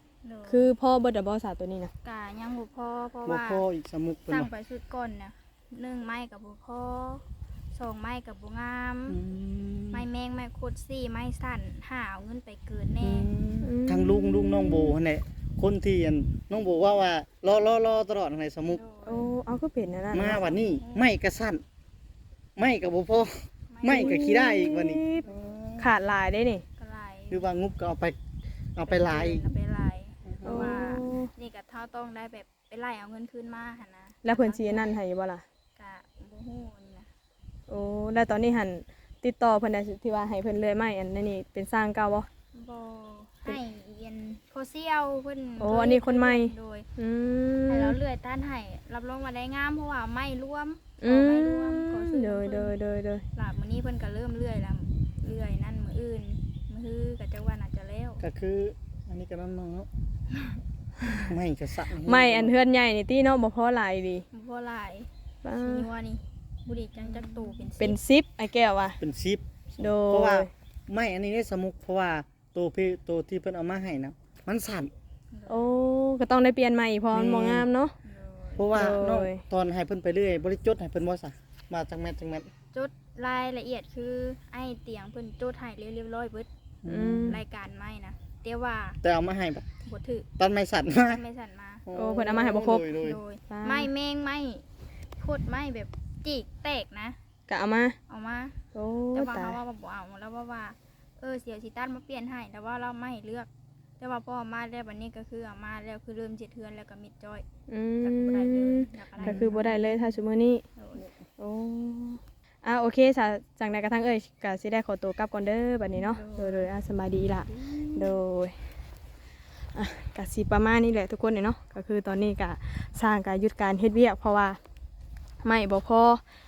โดยคือพ่อเบิดดบ่สาตัวนี้นะกะยังบ่พอเพราะบ่ว่าพออีกสมุกเพิ่นสร้างว่าไปสุดก่อนเนี่ยหนึ่งไม้กับบ่พอสองไม้กับบ่งาม อืมไม้แมงไม้โคตรซี่ไม้สั่นหาเอาเงินไปเกินอืแน่มทางลุงลุงน้องโบนั่นแหละคนที่อันน้องโบว่าว่ารอรอรอตลอดในสมุก โอ้เอาก็เป็นนั่นน่ะมาวันนี้ไม่กระสั้นไม่กับบ่พอ ไม่กับขี้ได้อีกวันนี้ ขาดลายได้นี่ก็หลายคือว่างุบก็เอาไป เอาไปลายอีกเอาไปลายเพโอ้ราะว่า นี่ก็เท่าต้องได้แบบไปไล่เอาเงินคืนมาหั่นนะแล้วเพิ่นสิอันนั่นให้บ่ล่ะ กะบ่ฮู้นี่นะโอ้แล้วตอนนี้หันติดต่อเพิ่นได้ที่ว่าให้เพิ่นเลื่อยไม้อันนั้นนี่เป็นสร้างเก่าบ่ บ่ให้เรียนโคเซียวเพิ่นโอ้อันนี้คนใหม่ โดยอืม ให้เราเลื่อยต้านให้รับรองว่าได้งามเพราะว่าไม้รวมอืขอมไม้รวมขอซื้อเดยเดยเดยเดยหลับมื้อนี้เพิ่นก็เริ่มเลื่อยแล้วเลื่อยนั่นมื้ออื่นมื้อฮือก็จักว่าน่าจะแล้ว ก็คืออันนี้ก็นั่นเนาะไม่กระสั้นไม่อันเฮือนใหญ่นี่ตี้เนาะบ่พอหลายดีบ่พอหลายป้านี่ว่านี่บุรีจังจักตูเป็นเป็นสิบ10ไอ้แก้วว่ะเป็นซิปโดเพราะว่ายยไม่อันนี้ได้สมุกเพราะว่าตัวพี่ตัวที่เพิ่นเอามาให้นะมันสั่นโอ้ก็ต้องได้เปลี่ยนใหม่อีกเพอมันบ่งามเนาะเพราะว่าโดยน้องตอนให้เพิ่นไปเรื่อยบริจดให้เพิ่นบ่ซะมาจังแม่นจังแม่นจดรายละเอียดคือไอ้เตียงเพิ่นจดให้เรียบร้อยเบิด อืม รายการไม่นะแต่ว่าแต่เอามาให้แบบบ่ถือตอนไม่สั่นมาไม่สั่นมา โอ้เพิ่นเอามาให้บ่ครบ โดยโดยโดยป้าไม่แมงไม่โคตรไม่แบบจีกแตกนะก็เอามา เอามา โอ้แต่ว่าตายเขาว่าบ่เอาแล้วว่าว่า เออเสียวสิตันมาเปลี่ยนให้ แต่ว่าเราไม่ให้เลือก แต่ว่าพอเอามาแล้วบัดนี้ก็คือเอามาแล้วคือเริ่มเจ็ดเทือนแล้วก็มิดจ้อยอืก็บ่ได้เลยมแล้วก็ได้ก็คือบ่ได้เลยถ้าซุมื้อนี้ โดยโอ้ อะโอเคสาจังใดกระทั่งเอ้ยก็สิได้ขอตัวกลับก่อนเด้อบัดนี้เนาะโดยโดยอะสบายดีล่ะโดยอะก็สิประมาณนี้แหละทุกคนเนาะก็คือตอนนี้ก็สร้างการหยุดการเฮ็ดเวียก เพราะว่าไม่บ่พอ